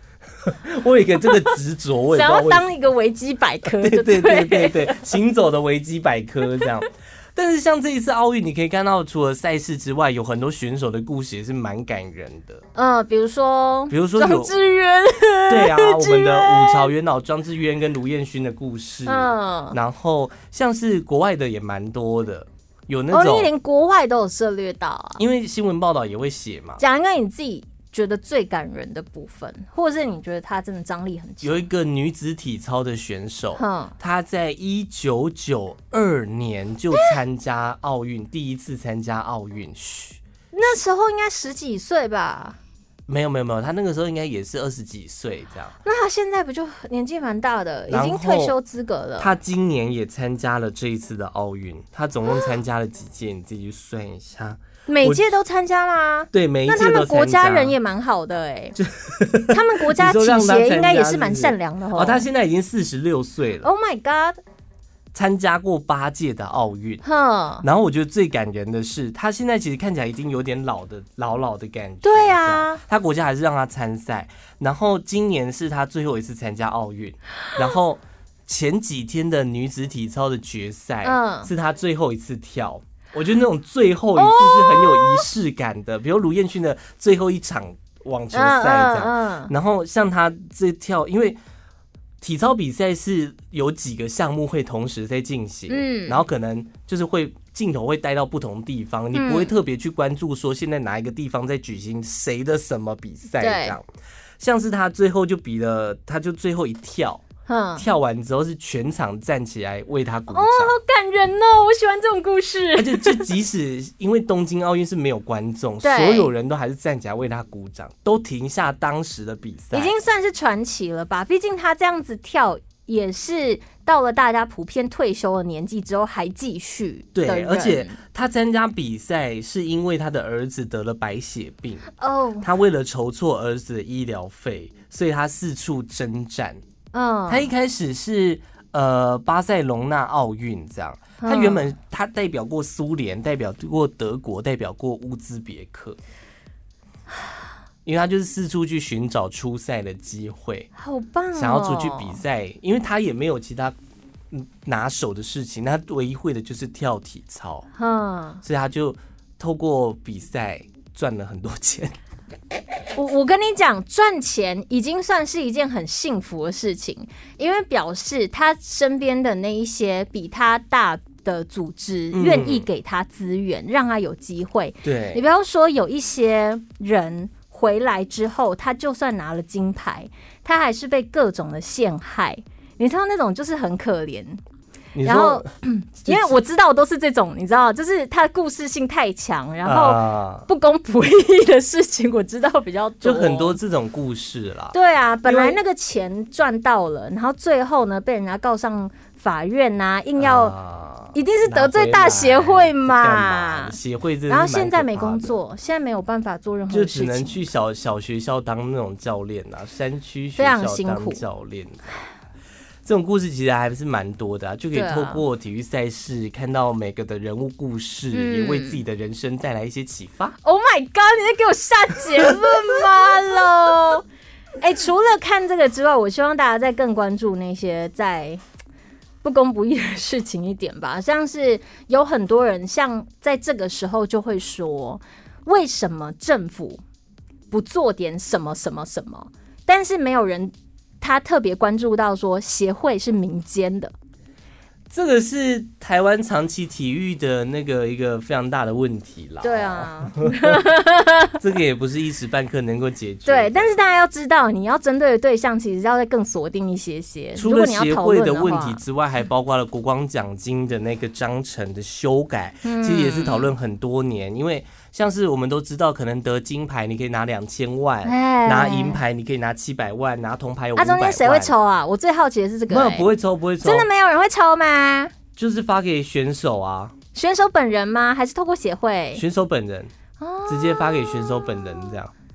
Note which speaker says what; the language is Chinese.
Speaker 1: 我有一个这个执着，我也不
Speaker 2: 想
Speaker 1: 知道为什么。
Speaker 2: 要当一个维基百 科，
Speaker 1: 对
Speaker 2: 就
Speaker 1: 对对
Speaker 2: 对
Speaker 1: 对对，行走的维基百科这样。但是像这一次奥运，你可以看到，除了赛事之外，有很多选手的故事也是蛮感人的。
Speaker 2: 嗯、比如说，
Speaker 1: 比如说有
Speaker 2: 张志渊，
Speaker 1: 对啊，我们的五朝元老庄智渊跟卢彦勋的故事，
Speaker 2: 嗯，
Speaker 1: 然后像是国外的也蛮多的，有那
Speaker 2: 哦，你
Speaker 1: 种
Speaker 2: 连国外都有涉略到啊。
Speaker 1: 因为新闻报道也会写嘛，
Speaker 2: 讲一个你自己觉得最感人的部分，或者是你觉得他真的张力很强
Speaker 1: 有。一个女子体操的选手，
Speaker 2: 哼，
Speaker 1: 她在一九九二年就参加奥运，第一次参加奥运，嘘。
Speaker 2: 那时候应该十几岁吧？
Speaker 1: 没有没有没有，他那个时候应该也是二十几岁这样。
Speaker 2: 那他现在不就年纪蛮大的，已
Speaker 1: 然
Speaker 2: 经
Speaker 1: 后
Speaker 2: 退休资格了。
Speaker 1: 他今年也参加了这一次的奥运，他总共参加了几届？你自己去算一下。
Speaker 2: 每届都参加吗？
Speaker 1: 对，每一
Speaker 2: 那他
Speaker 1: 届都
Speaker 2: 们
Speaker 1: 参加。
Speaker 2: 国家人也蛮好的 哎、他们国家
Speaker 1: 你
Speaker 2: 体
Speaker 1: 说让他
Speaker 2: 协
Speaker 1: 参
Speaker 2: 应该也
Speaker 1: 加
Speaker 2: 是
Speaker 1: 是
Speaker 2: 蛮
Speaker 1: 不是
Speaker 2: 善良的哦。
Speaker 1: 哦，他现在已经四十六岁了，
Speaker 2: Oh my God，
Speaker 1: 参加过八届的奥运。
Speaker 2: 哼，
Speaker 1: 然后我觉得最感人的是，他现在其实看起来已经有点老的老老的感觉。
Speaker 2: 对
Speaker 1: 这样，
Speaker 2: 啊，
Speaker 1: 他国家还是让他参赛，然后今年是他最后一次参加奥运，然后前几天的女子体操的决赛，
Speaker 2: 嗯
Speaker 1: 是他最后一次跳。我觉得那种最后一次是很有仪式感的，比如卢彦勋的最后一场网球赛这样。
Speaker 2: 嗯，
Speaker 1: 然后像他这跳，因为体操比赛是有几个项目会同时在进行，
Speaker 2: 嗯
Speaker 1: 然后可能就是会镜头会带到不同地方，你
Speaker 2: 嗯
Speaker 1: 不会特别去关注说现在哪一个地方在举行谁的什么比赛
Speaker 2: 对
Speaker 1: 这样。像是他最后就比了，他就最后一跳，
Speaker 2: 嗯，
Speaker 1: 跳完之后是全场站起来为他鼓掌。
Speaker 2: 好感人哦，我喜欢这种故事
Speaker 1: 而。且，就即使因为东京奥运是没有观众，所
Speaker 2: 对
Speaker 1: 有人都还是站起来为他鼓掌，都停下当时的比赛。
Speaker 2: 已经算是传奇了吧？毕竟他这样子跳也是到了大家普遍退休的年纪之后还继续的
Speaker 1: 对，
Speaker 2: 人
Speaker 1: 而且他参加比赛是因为他的儿子得了白血病，
Speaker 2: 哦，
Speaker 1: 他为了筹措儿子的医疗费，所以他四处征战。
Speaker 2: 嗯，
Speaker 1: 他一开始是呃巴塞隆纳奥运这样，
Speaker 2: 嗯
Speaker 1: 他原本他代表过苏联，代表过德国，代表过乌兹别克，因为他就是四处去寻找出赛的机会。
Speaker 2: 好棒、哦，
Speaker 1: 想要出去比赛，因为他也没有其他嗯拿手的事情，他唯一会的就是跳体操，
Speaker 2: 嗯，
Speaker 1: 所以他就透过比赛赚了很多 钱。
Speaker 2: 我我跟你讲，赚钱已经算是一件很幸福的事情，因为表示他身边的那一些比他大的组织
Speaker 1: 嗯
Speaker 2: 愿意给他资源，让他有机会，你
Speaker 1: 对，
Speaker 2: 不要说有一些人回来之后，他就算拿了金牌，他还是被各种的陷害。你知道那种就是很可怜，
Speaker 1: 你
Speaker 2: 然后
Speaker 1: 说
Speaker 2: 因为我知道都是这种，你知道，就是他的故事性太强，然后
Speaker 1: 啊，
Speaker 2: 不公不义的事情，我知道比较多，
Speaker 1: 就很多。这种故事啦。
Speaker 2: 对啊，本来
Speaker 1: 因为
Speaker 2: 那个钱赚到了，然后最后呢被人家告上法院呐、硬要、
Speaker 1: 啊
Speaker 2: 一定是得罪大协会嘛
Speaker 1: 干嘛协会真的是
Speaker 2: 然后现在
Speaker 1: 蛮
Speaker 2: 没
Speaker 1: 可怕的
Speaker 2: 工。作，现在没有办法做任何
Speaker 1: 就
Speaker 2: 事
Speaker 1: 只
Speaker 2: 情，
Speaker 1: 能去小小学校当那种教练啊，山区学
Speaker 2: 非常
Speaker 1: 校
Speaker 2: 辛苦
Speaker 1: 当教练。啊这种故事其实还是蛮多的、啊，就可以
Speaker 2: 对啊
Speaker 1: 透过体育赛事看到每个的人物故事，
Speaker 2: 嗯
Speaker 1: 也为自己的人生带来一些启发。
Speaker 2: Oh my god！你在给我下结论吗喽？哎、除了看这个之外，我希望大家再更关注那些在不公不义的事情一点吧。像是有很多人，像在这个时候就会说，为什么政府不做点什么什么什么？但是没有人他特别关注到说协会是民间的，
Speaker 1: 这个是台湾长期体育的那个一个非常大的问题啦。
Speaker 2: 对，啊，
Speaker 1: 这个也不是一时半刻能够解决。
Speaker 2: 对。但是大家要知道，你要针对的对象其实要再更锁定一些些。
Speaker 1: 除
Speaker 2: 如果
Speaker 1: 了
Speaker 2: 你要
Speaker 1: 协
Speaker 2: 讨
Speaker 1: 会
Speaker 2: 论
Speaker 1: 的
Speaker 2: 话
Speaker 1: 问题之外，还包括了国光奖金的那个章程的修改，
Speaker 2: 嗯
Speaker 1: 其实也是讨论很多年。因为像是我们都知道，可能得金牌你可以拿两千万，
Speaker 2: 哎
Speaker 1: 拿银牌你可以拿七百万，拿铜牌有五
Speaker 2: 啊，
Speaker 1: 百
Speaker 2: 中间
Speaker 1: 万。
Speaker 2: 谁会抽啊？我最好奇的是这个、
Speaker 1: 没有，
Speaker 2: 欸，
Speaker 1: 不会抽，不会抽，
Speaker 2: 真的没有人会抽吗？
Speaker 1: 就是发给选手啊，
Speaker 2: 选手本人吗？还是透过协会？
Speaker 1: 选手本人
Speaker 2: 哦，
Speaker 1: 直接发给选手本人这样。